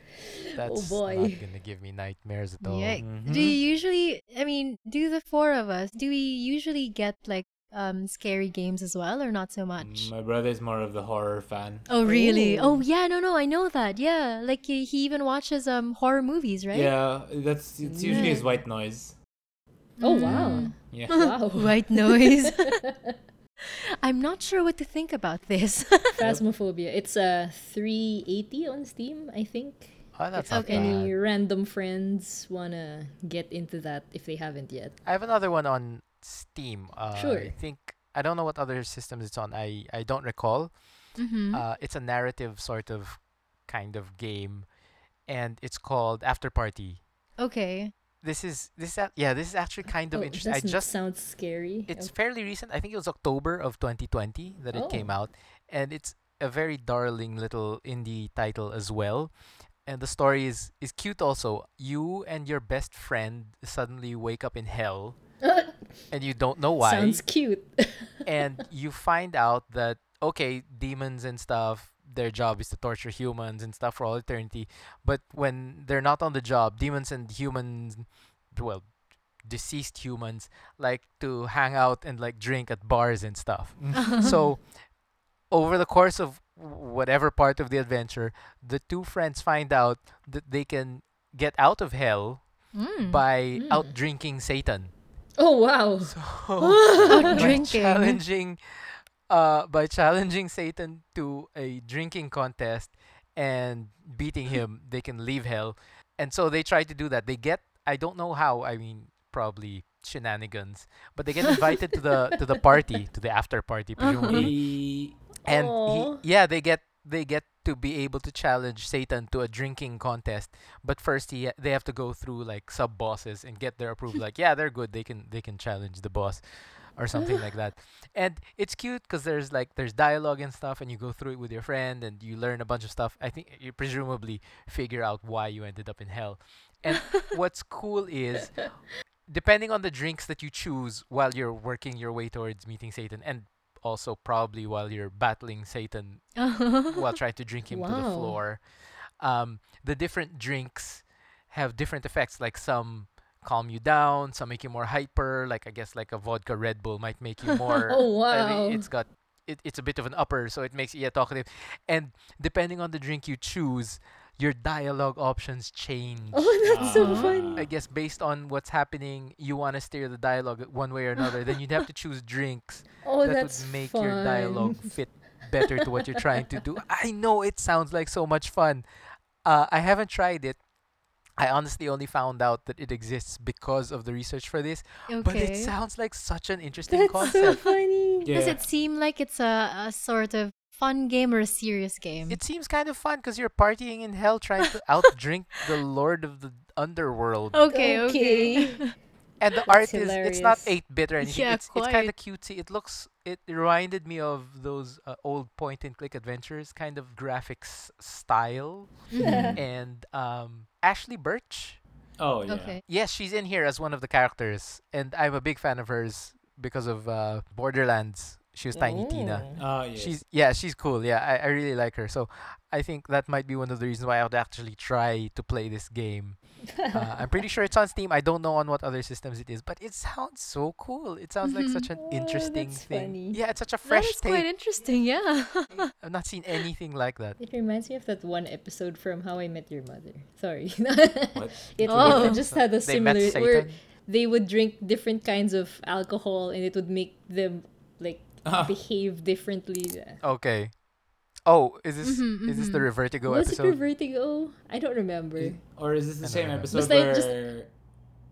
That's Oh, boy. not gonna give me nightmares at all. Mm-hmm. Yeah. Do you usually, I mean, do the four of us, do we usually get like um, scary games as well, or not so much? My brother is more of the horror fan. Oh really? Oh yeah, no, no, I know that. Yeah, like he, he even watches um horror movies, right? Yeah, that's it's usually his white noise. Oh Mm. wow. Yeah. Wow. White noise. I'm not sure what to think about this. Phasmophobia. It's a uh, 380 on Steam, I think. Oh, that's if not any bad. random friends wanna get into that if they haven't yet. I have another one on Steam. Uh, Sure. I think I don't know what other systems it's on. I I don't recall. Mhm. Mm-hmm. Uh, it's a narrative sort of kind of game, and it's called After Party. okay. This is this a- yeah this is actually kind of oh, interesting. I doesn't just sound scary. it's Oh, fairly recent. I think it was October of 2020 that it came out, and it's a very darling little indie title as well. And the story is is cute also. You and your best friend suddenly wake up in hell, and you don't know why. Oh, sounds cute. and you find out that okay, demons and stuff. Their job is to torture humans and stuff for all eternity. But when they're not on the job, demons and humans, well, deceased humans like to hang out and like drink at bars and stuff. so over the course of whatever part of the adventure, the two friends find out that they can get out of hell Hmm. by out drinking Satan. oh wow. Out by drinking. challenging uh by challenging Satan to a drinking contest and beating him, they can leave hell. And so they try to do that. They get I don't know how, I mean probably shenanigans, but they get invited to the to the party, to the after party presumably. He- And Aw. he, yeah, they get they get to be able to challenge Satan to a drinking contest, but first he, they have to go through like sub bosses and get their approval. like, yeah, they're good. They can they can challenge the boss, or something like that. And it's cute because there's like there's dialogue and stuff, and you go through it with your friend, and you learn a bunch of stuff. I think you presumably figure out why you ended up in hell. And what's cool is depending on the drinks that you choose while you're working your way towards meeting Satan, and also probably while you're battling Satan while trying to drink him to the Wow. floor, um, the different drinks have different effects. Like some calm you down, some make you more hyper. Like I guess like a vodka Red Bull might make you more. Oh, I mean, wow. it's got it, it's a bit of an upper, so it makes you yeah talkative. And depending on the drink you choose, your dialogue options change. Oh, that's so fun. I guess based on what's happening, you want to steer the dialogue one way or another. then you'd have to choose drinks Oh, that that's would make fun. your dialogue fit better to what you're trying to do. I know it sounds like so much fun. Uh, I haven't tried it. I honestly only found out that it exists because of the research for this, but Okay. it sounds like such an interesting That's so concept. funny. yeah. Does it seem like it's a, a sort of fun game or a serious game? It seems kind of fun because you're partying in hell trying to outdrink the lord of the underworld. Oh, okay, okay. And the art is it's not hilarious. eight bit or anything. Yeah, it's it's kind of cutesy. It looks it reminded me of those uh, old point and click adventures kind of graphics style. and um, Ashley Birch, Oh yeah. Okay. yes, she's in here as one of the characters, and I'm a big fan of hers because of uh, Borderlands. She was Tiny Tina. Ah yes. She's yeah, she's cool. Yeah, I, I really like her. So I think that might be one of the reasons why I would actually try to play this game. uh, I'm pretty sure it's on Steam. I don't know on what other systems it is, but it sounds so cool. It sounds like such an Oh, interesting that's thing. funny. Yeah, it's such a That fresh is quite take. interesting, yeah. I've not seen anything like that. It reminds me of that one episode from How I Met Your Mother. Sorry. What? It, Oh. it just had a They met similar where Satan? they would drink different kinds of alcohol and it would make them like Uh-huh. Ah. behave differently. Okay. Oh, is this is this the Revertigo Mm-hmm, Was it for episode? Vertigo? I don't remember. Or is this the same know. Was episode they where just-